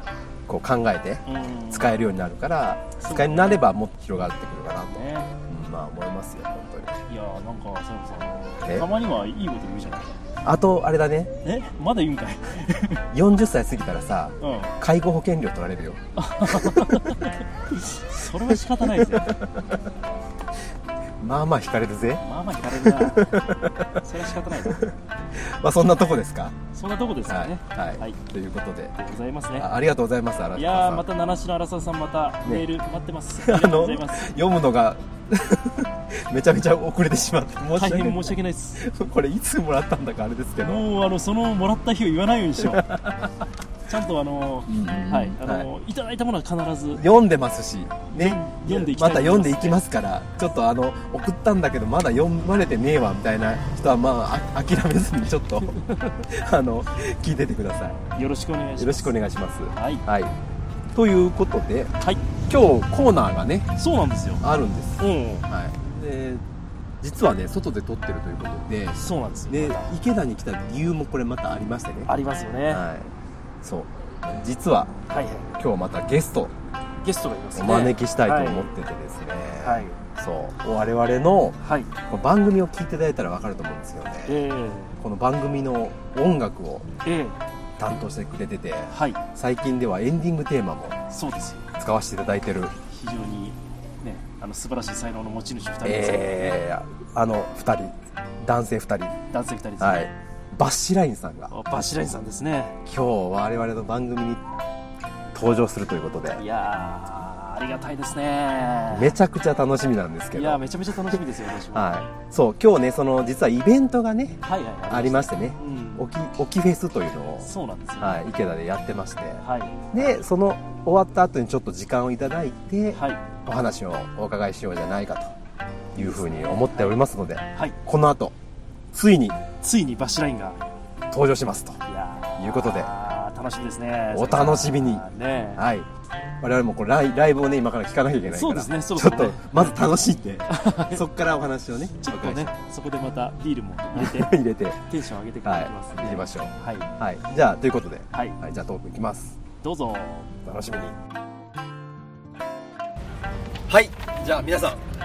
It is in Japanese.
こう考えてうん使えるようになるから使いになればもっと広がってくるかなと、ねうんまあ思いますよ本当にいやーなんかそうそうえたまにはいいこと言うじゃないかあとあれだねえまだ言うんかい40歳過ぎたらさうん介護保険料取られるよそれは仕方ないですね まあまあ引かれ るぜまあまあ引かれるなそれは仕方ないなまあそんなとこですかそんなとこですかはい、ねはいはいということでございますねあありがとうございます荒川さんいやーまた七種の荒沢さんまたメール待ってます、あり あがとうごのざいます読むのが めちゃめちゃ遅れてしまって申し大訳変な申いし訳ないです これいつもらったんだかあれですけどもうあのそのもらった日を言わないように しようちゃんとあのうんうんうんはいあの、い、ただいたものは必ず読んでますしね読んでいきたまいた読んでいきますからちょっとあの送ったんだけどまだ読まれてねえわみたいな人はまああ諦めずにちょっと あの聞いててくださよろしくお願いしまいすよろしくおい願いしますはい、はいということではい、今日コーナーがねそうなんですよあるんですうんはいで実はね外で撮ってるということでそうなんですよで池田に来た理由もこれまたありましてねありますよね、ははいそう実はいはい今日またゲストゲストがいますおね招きしたいと思っててですね、はいそう我々のはい、はい、この番組を聞いていただいたら分かると思うんですよねえー、この番組の音楽をえー、担当してくれててはい最近ではエンディングテーマもそうですよ使わせていただいてる非常にねあの素晴らしい才能の持ち主2人ですね、えー、あの2人男性2男性2人です人ね、はいバッシュラインさんがあバシラインさんですね今日我々の番組に登場するということでいやーありがたいですねめちゃくちゃ楽しみなんですけいどやーめちゃめちゃ楽しみですよ私もはい、そう今日ねその実はイベントがねはいはいありましてねうん沖沖フェスというのを、そうなんですよ、はい、池田でやってましてはいでその終わった後にちょっと時間をいただいて、はいお話をお伺いしようじゃないかというふうに思っておりますのではいこの後ついについにバシラインが登場しますといやーいうことであー楽しみですねお楽しみにねはい我々もこうライライブをね今から聞かなきゃいけないからそうですねそうですねちょっとまず楽しんでそっからお話をねちょっとねお伺いしそこでまたビールも入れて入れてテンション上げてからいきます、はい行きましょうはいはいじゃあということで、はいはい、じゃあトークいきますどうぞ楽しみにはいじゃあ皆さん